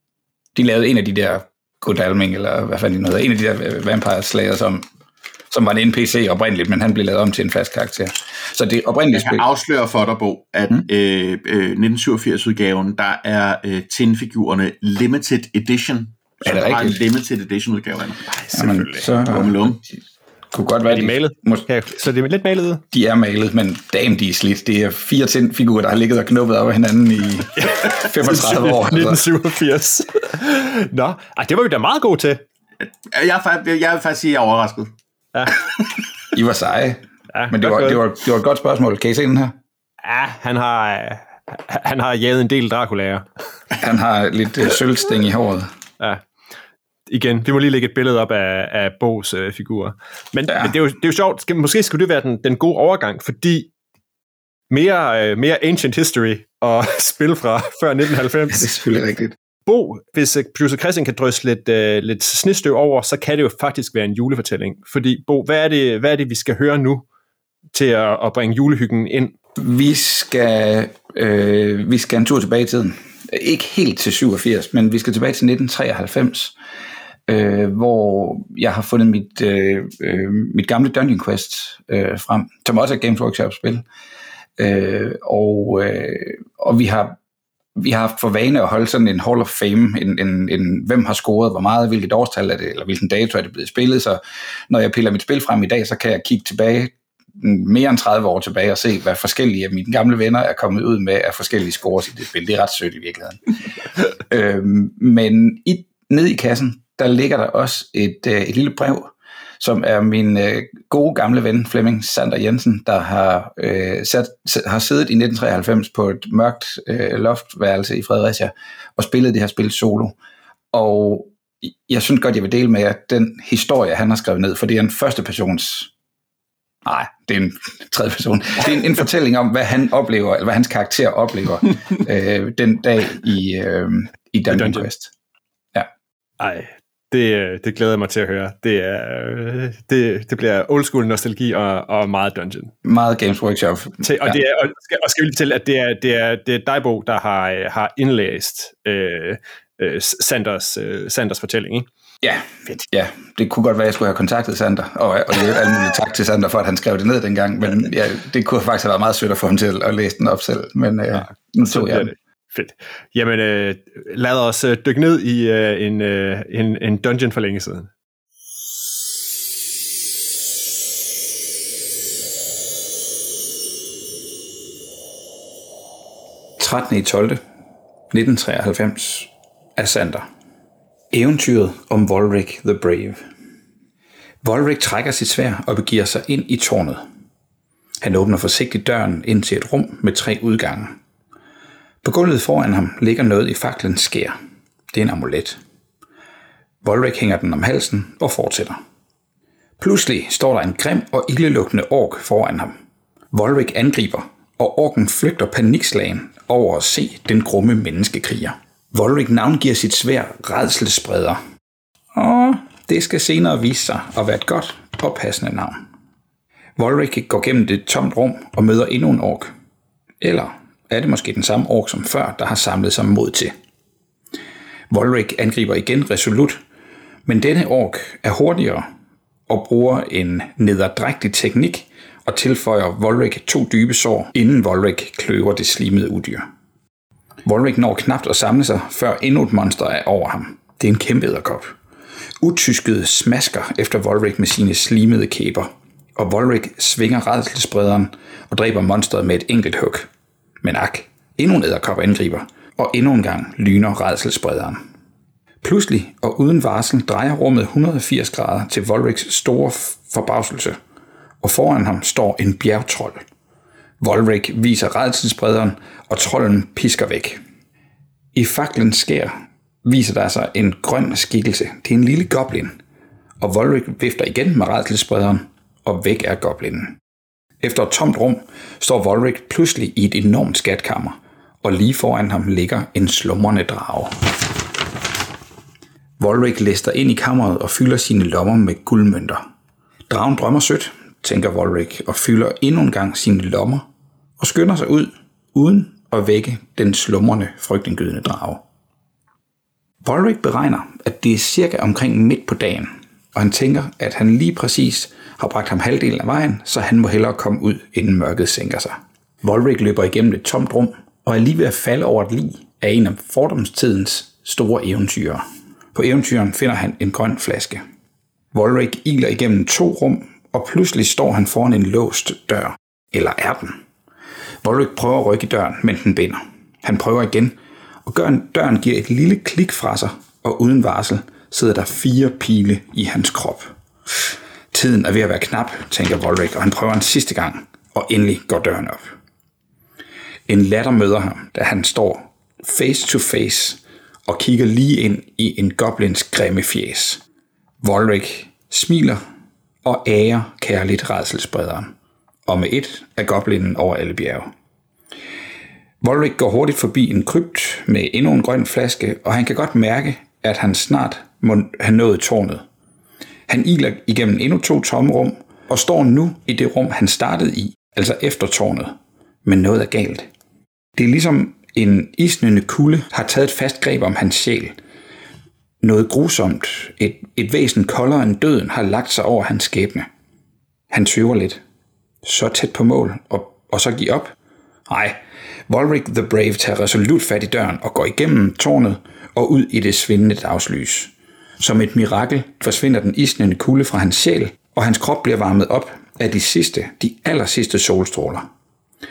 De lavede en af de der Godalming, eller hvad fanden de hedder. En af de der øh, vampire slayer, som, som var en NPC oprindeligt, men han blev lavet om til en fast karakter. Så det oprindelige Jeg spil... kan afsløre for dig, Bo, at mm. øh, øh, 1987-udgaven, der er øh, tinfigurerne limited edition. Så Er det der en rigtigt? limited edition udgave af den. Jamen, Selvfølgelig. så øh, Bummelum. kunne godt være, Er de malet? mås- Ja, så det er lidt malet. de er malet, men damn, de er slidt. Det er fire tændfigurer, der har ligget og knuppet op af hinanden i 35 år. Altså. 1987. Nå, ej, det var vi da meget gode til. Jeg, er fa- jeg vil faktisk sige, at jeg er overrasket. I var seje. Ja, Men det godt var, gået. det, var, det var et godt spørgsmål. Kan I se den her? Ja, han har, øh, Han har jaget en del Dracula'er. Han har lidt øh, sølvsting i håret. Ja. Igen, vi må lige lægge et billede op af, af Bo's øh, figur. Men, ja. men det, er jo, det er jo sjovt. Skal, måske skulle det være den, den gode overgang, fordi mere, øh, mere ancient history og spil fra før Ja, det er 1990. selvfølgelig rigtigt. Bo, hvis øh, producer Christian kan drysse lidt, øh, lidt snestøv over, så kan det jo faktisk være en julefortælling. Fordi Bo, hvad er det, hvad er det vi skal høre nu til at, at bringe julehyggen ind? Vi skal, øh, vi skal en tur tilbage i tiden. Ikke helt til 87, men vi skal tilbage til 1993, øh, hvor jeg har fundet mit, øh, øh, mit gamle Dungeon Quest øh, frem, som også er Games Workshop-spil. Øh, og, øh, og vi har vi har haft for vane at holde sådan en Hall of Fame, en, en, en hvem har scoret, hvor meget, hvilket årstal er det, eller hvilken dato er det blevet spillet, så når jeg piller mit spil frem i dag, så kan jeg kigge tilbage mm, mere end 30 år tilbage og se, hvad forskellige af mine gamle venner er kommet ud med af forskellige scores i det spil. Det er ret sødt i virkeligheden. øhm, men i, nede i kassen, der ligger der også et, øh, et lille brev, som er min øh, gode gamle ven Flemming Sander Jensen, der har, øh, sat, s- har siddet i 1993 på et mørkt øh, loftværelse i Fredericia og spillet det her spil solo. Og jeg synes godt, jeg vil dele med jer den historie, han har skrevet ned, for det er en førstepersons Nej, det er en tredje person. Det er en, en fortælling om, hvad han oplever, eller hvad hans karakter oplever øh, den dag i, øh, i Dungeon, Dungeon. Quest. Ej, det, øh, det glæder jeg mig til at høre. Det, er, øh, det, det bliver old school nostalgi og, og meget dungeon. Meget Games Workshop. Til, og, Ja. ja. det er, og, skal, og skal vi lige fortælle, at det er, det er, det er dig, Bo, der har, øh, har indlæst øh, øh, Sanders, øh, Sanders fortælling. Ikke? Ja, fedt. ja, det kunne godt være, at jeg skulle have kontaktet Sander, og, og i øvrigt alt muligt tak til Sander for, at han skrev det ned dengang, men ja, det kunne faktisk have været meget sødt at få ham til at læse den op selv, men øh, nu tog jeg bliver den. det. Fedt. Jamen, øh, lad os øh, dykke ned i øh, en, øh, en, en dungeon for længe siden. den. 13. i 12. 1993 af Sander. Eventyret om Volric the Brave. Volric trækker sit svær og begiver sig ind i tårnet. Han åbner forsigtigt døren ind til et rum med tre udgange. På gulvet foran ham ligger noget i faklens skær. Det er en amulet. Volric hænger den om halsen og fortsætter. Pludselig står der en grim og ildelugtende ork foran ham. Volric angriber, og orken flygter panikslagen over at se den grumme menneskekriger. Volric navngiver sit svær redselspreder. Og det skal senere vise sig at være et godt og passende navn. Volric går gennem det tomt rum og møder endnu en ork. Eller er det måske den samme ork som før, der har samlet sig mod til? Volric angriber igen resolut, men denne ork er hurtigere og bruger en nederdrægtig teknik og tilføjer Volric to dybe sår, inden Volric kløver det slimede udyr. Volric når knapt at samle sig, før endnu et monster er over ham. Det er en kæmpe edderkop. Utyskede smasker efter Volric med sine slimede kæber, og Volric svinger redselsprederen og dræber monstret med et enkelt hug. Men ak, endnu en æderkop angriber, og endnu en gang lyner redselsprederen. Pludselig og uden varsel drejer rummet 180 grader til Volriks store f- forbavselse, og foran ham står en bjergtrold. Volrik viser redselsbrederen, og trolden pisker væk. I faklen skær viser der sig en grøn skikkelse. Det er en lille goblin, og Volrik vifter igen med redselsbrederen, og væk er goblinen. Efter et tomt rum står Volrik pludselig i et enormt skatkammer, og lige foran ham ligger en slumrende drage. Volrik lister ind i kammeret og fylder sine lommer med guldmønter. Dragen drømmer sødt, tænker Volrik, og fylder endnu en gang sine lommer og skynder sig ud, uden at vække den slumrende, frygtindgydende drage. Volrik beregner, at det er cirka omkring midt på dagen, og han tænker, at han lige præcis har bragt ham halvdelen af vejen, så han må hellere komme ud, inden mørket sænker sig. Volrik løber igennem et tomt rum, og er lige ved at falde over et lig af en af fordomstidens store eventyrer. På eventyren finder han en grøn flaske. Volrik iler igennem to rum, og pludselig står han foran en låst dør. Eller er den? Volrik prøver at rykke i døren, men den binder. Han prøver igen, og gør- døren giver et lille klik fra sig, og uden varsel sidder der fire pile i hans krop. Tiden er ved at være knap, tænker Volrik, og han prøver en sidste gang, og endelig går døren op. En latter møder ham, da han står face to face og kigger lige ind i en goblins grimme fjes. Volrik smiler og ærer kærligt redselsprederen, og med et er goblinen over alle bjerge. Volrik går hurtigt forbi en krypt med endnu en grøn flaske, og han kan godt mærke, at han snart må have nået tårnet. Han iler igennem endnu to tomme rum, og står nu i det rum, han startede i, altså efter tårnet. Men noget er galt. Det er ligesom en isnende kulde har taget et fast greb om hans sjæl. Noget grusomt, et, et væsen koldere end døden, har lagt sig over hans skæbne. Han tøver lidt. Så tæt på mål, og, og så give op. Nej, Volric the Brave tager resolut fat i døren og går igennem tårnet og ud i det svindende dagslys. Som et mirakel forsvinder den isnende kulde fra hans sjæl, og hans krop bliver varmet op af de sidste, de aller sidste solstråler.